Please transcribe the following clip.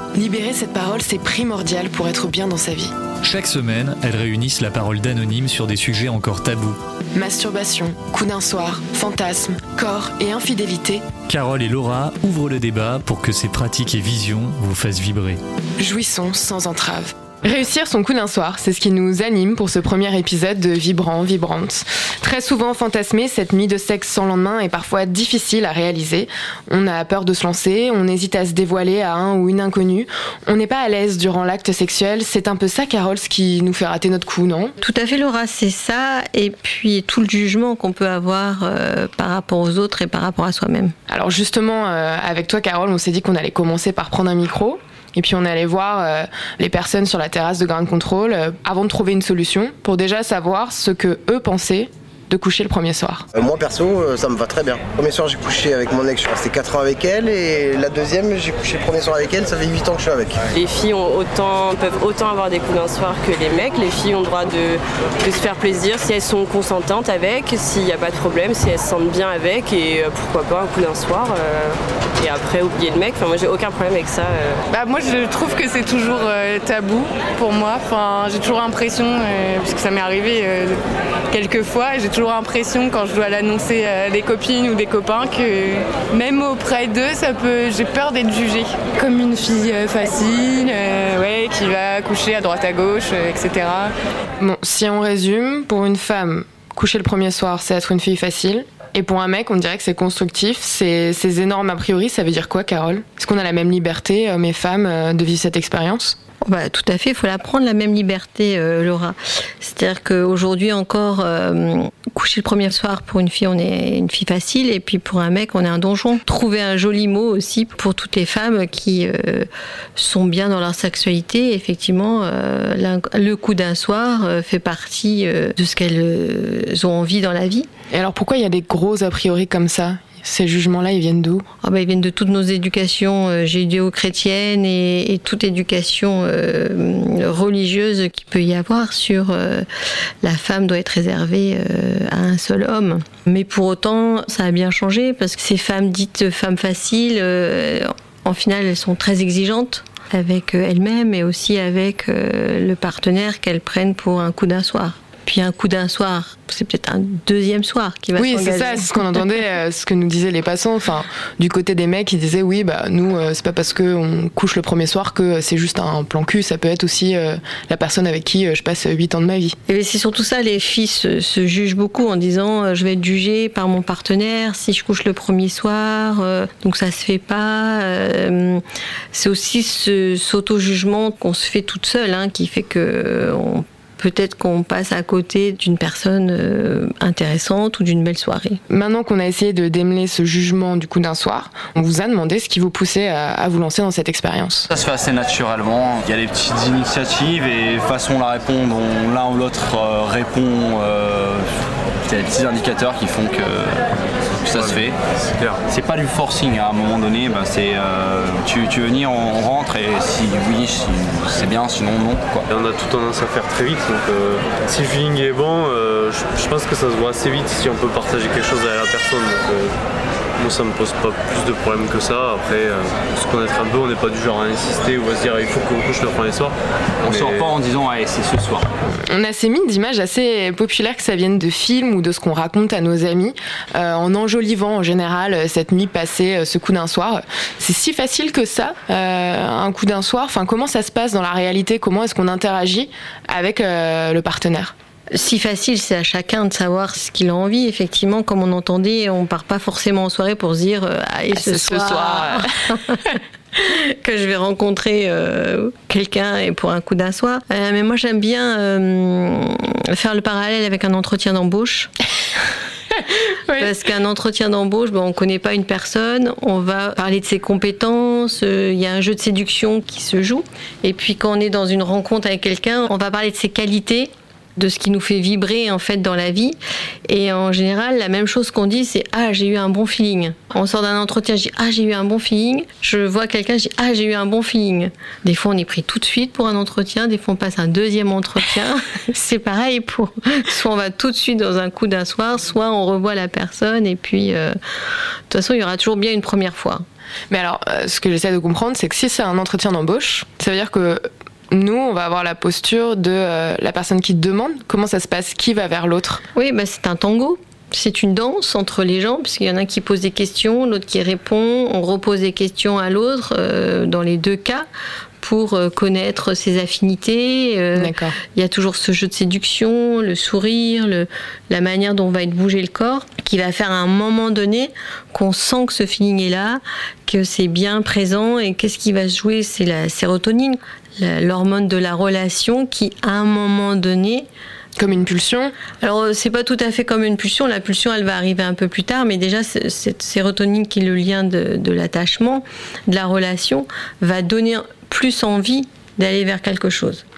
Libérer cette parole, c'est primordial pour être bien dans sa vie. Chaque semaine, elles réunissent la parole d'anonymes sur des sujets encore tabous. Masturbation, coup d'un soir, fantasme, corps et infidélité. Carole et Laura ouvrent le débat pour que ces pratiques et visions vous fassent vibrer. Jouissons sans entrave. Réussir son coup d'un soir, c'est ce qui nous anime pour ce premier épisode de Vibrant, Vibrante. Très souvent fantasmé, cette nuit de sexe sans lendemain est parfois difficile à réaliser. On a peur de se lancer, on hésite à se dévoiler à un ou une inconnue, on n'est pas à l'aise durant l'acte sexuel. C'est un peu ça, Carole, ce qui nous fait rater notre coup, non? Tout à fait, Laura, c'est ça. Et puis tout le jugement qu'on peut avoir euh, par rapport aux autres et par rapport à soi-même. Alors justement, euh, avec toi, Carole, on s'est dit qu'on allait commencer par prendre un micro. Et puis on est allé voir euh, les personnes sur la terrasse de Ground Control euh, avant de trouver une solution pour déjà savoir ce que eux pensaient de coucher le premier soir euh, Moi perso, euh, ça me va très bien. Le premier soir, j'ai couché avec mon ex, je suis resté 4 ans avec elle, et la deuxième, j'ai couché le premier soir avec elle, ça fait 8 ans que je suis avec. Les filles ont autant, peuvent autant avoir des coups d'un soir que les mecs. Les filles ont le droit de, de se faire plaisir si elles sont consentantes avec, s'il n'y a pas de problème, si elles se sentent bien avec, et euh, pourquoi pas un coup d'un soir. Euh, et après, oublier le mec. Enfin, moi, j'ai aucun problème avec ça. euh. Bah, moi je trouve que c'est toujours euh, tabou pour moi. Enfin, j'ai toujours l'impression, euh, puisque ça m'est arrivé euh, quelques fois, j'ai toujours l'impression quand je dois l'annoncer à des copines ou des copains que même auprès d'eux, ça peut, j'ai peur d'être jugée comme une fille euh, facile, euh, ouais, qui va coucher à droite à gauche, euh, etc. Bon, si on résume, pour une femme, coucher le premier soir, c'est être une fille facile. Et pour un mec, on dirait que c'est constructif. C'est ces énormes a priori, ça veut dire quoi, Carole? Est-ce qu'on a la même liberté, hommes et femmes, de vivre cette expérience? Bah, tout à fait, il faut la prendre la même liberté, euh, Laura. C'est-à-dire qu'aujourd'hui encore, euh, coucher le premier soir pour une fille, on est une fille facile, et puis pour un mec, on est un donjon. Trouver un joli mot aussi pour toutes les femmes qui euh, sont bien dans leur sexualité. Effectivement, le coup d'un soir fait partie de ce qu'elles ont envie dans la vie. Et alors pourquoi il y a des gros a priori comme ça? Ces jugements-là, ils viennent d'où? Ah bah, ils viennent de toutes nos éducations euh, judéo-chrétiennes et, toute éducation euh, religieuse qu'il peut y avoir sur euh, la femme doit être réservée à un seul homme. Mais pour autant, ça a bien changé parce que ces femmes dites femmes faciles, en final, elles sont très exigeantes avec elles-mêmes et aussi avec le partenaire qu'elles prennent pour un coup d'un soir. Puis un coup d'un soir, c'est peut-être un deuxième soir qui va Oui, c'est s'engager. ça, c'est ce qu'on entendait, euh, ce que nous disaient les passants. Enfin, du côté des mecs, ils disaient oui, bah nous, euh, c'est pas parce que on couche le premier soir que c'est juste un plan cul. Ça peut être aussi euh, la personne avec qui je passe 8 ans de ma vie. Et c'est surtout ça, les filles se, se jugent beaucoup en disant je vais être jugée par mon partenaire si je couche le premier soir, donc ça se fait pas. C'est aussi ce cet auto-jugement qu'on se fait toute seule hein, qui fait que on- peut-être qu'on passe à côté d'une personne euh, intéressante ou d'une belle soirée. Maintenant qu'on a essayé de démêler ce jugement du coup d'un soir, on vous a demandé ce qui vous poussait à, à vous lancer dans cette expérience. Ça se fait assez naturellement. Il y a des petites initiatives et façon la répondre, on- l'un ou l'autre euh, répond. euh, a des petits indicateurs qui font que, que ça se fait. C'est pas du forcing à un moment donné. bah, c'est euh, tu, tu veux venir, on, rentre et si oui, si- c'est bien, sinon non. Quoi. Et on a tout tendance à faire très vite, donc euh, si le feeling est bon, euh, je, je pense que ça se voit assez vite si on peut partager quelque chose à la personne. Donc, moi ça me pose pas plus de problèmes que ça. Après, euh, se connaître un peu, on n'est pas du genre à insister ou à se dire il faut qu'on couche le premier soir. On Mais- sort pas en disant ouais, c'est ce soir. On a ces mines d'images assez populaires que ça vienne de films ou de ce qu'on raconte à nos amis, euh, en enjolivant en général cette nuit passée, euh, ce coup d'un soir. C'est si facile que ça, euh, un coup d'un soir. Enfin, comment ça se passe dans la réalité? Comment est-ce qu'on interagit avec euh, le partenaire? Si facile, c'est à chacun de savoir ce qu'il a envie. Effectivement, comme on entendait, on part pas forcément en soirée pour se dire euh, allez Ah, ce, ce soir, soir, que je vais rencontrer euh, quelqu'un et pour un coup d'un soir. Euh, mais moi, j'aime bien euh, faire le parallèle avec un entretien d'embauche. Parce qu'un entretien d'embauche, ben, on ne connaît pas une personne, on va parler de ses compétences, il y a un jeu de séduction qui se joue. Et puis quand on est dans une rencontre avec quelqu'un, on va parler de ses qualités de ce qui nous fait vibrer en fait dans la vie. Et en général, la même chose qu'on dit, c'est ah j'ai eu un bon feeling. On sort d'un entretien, dis ah j'ai eu un bon feeling. Je vois quelqu'un, dis ah j'ai eu un bon feeling. Des fois on est pris tout de suite pour un entretien, des fois on passe un deuxième entretien. c'est pareil pour soit on va tout de suite dans un coup d'un soir, soit on revoit la personne et puis euh, de toute façon il y aura toujours bien une première fois. Mais alors, euh, ce que j'essaie de comprendre, c'est que si c'est un entretien d'embauche, ça veut dire que nous, on va avoir la posture de euh, la personne qui demande comment ça se passe, qui va vers l'autre. Oui, bah, c'est un tango. C'est une danse entre les gens, puisqu'il y en a qui pose des questions, l'autre qui répond, on repose des questions à l'autre, euh, dans les deux cas, pour euh, connaître ses affinités. D'accord. Il y a toujours ce jeu de séduction, le sourire, le, la manière dont va être bougé le corps, qui va faire à un moment donné qu'on sent que ce feeling est là, que c'est bien présent, et qu'est-ce qui va se jouer? C'est la sérotonine, l'hormone de la relation qui, à un moment donné, Comme une pulsion? Alors, euh, c'est pas tout à fait comme une pulsion. La pulsion, elle va arriver un peu plus tard, mais déjà, cette sérotonine qui est le lien de, de l'attachement, de la relation, va donner plus envie d'aller vers quelque chose.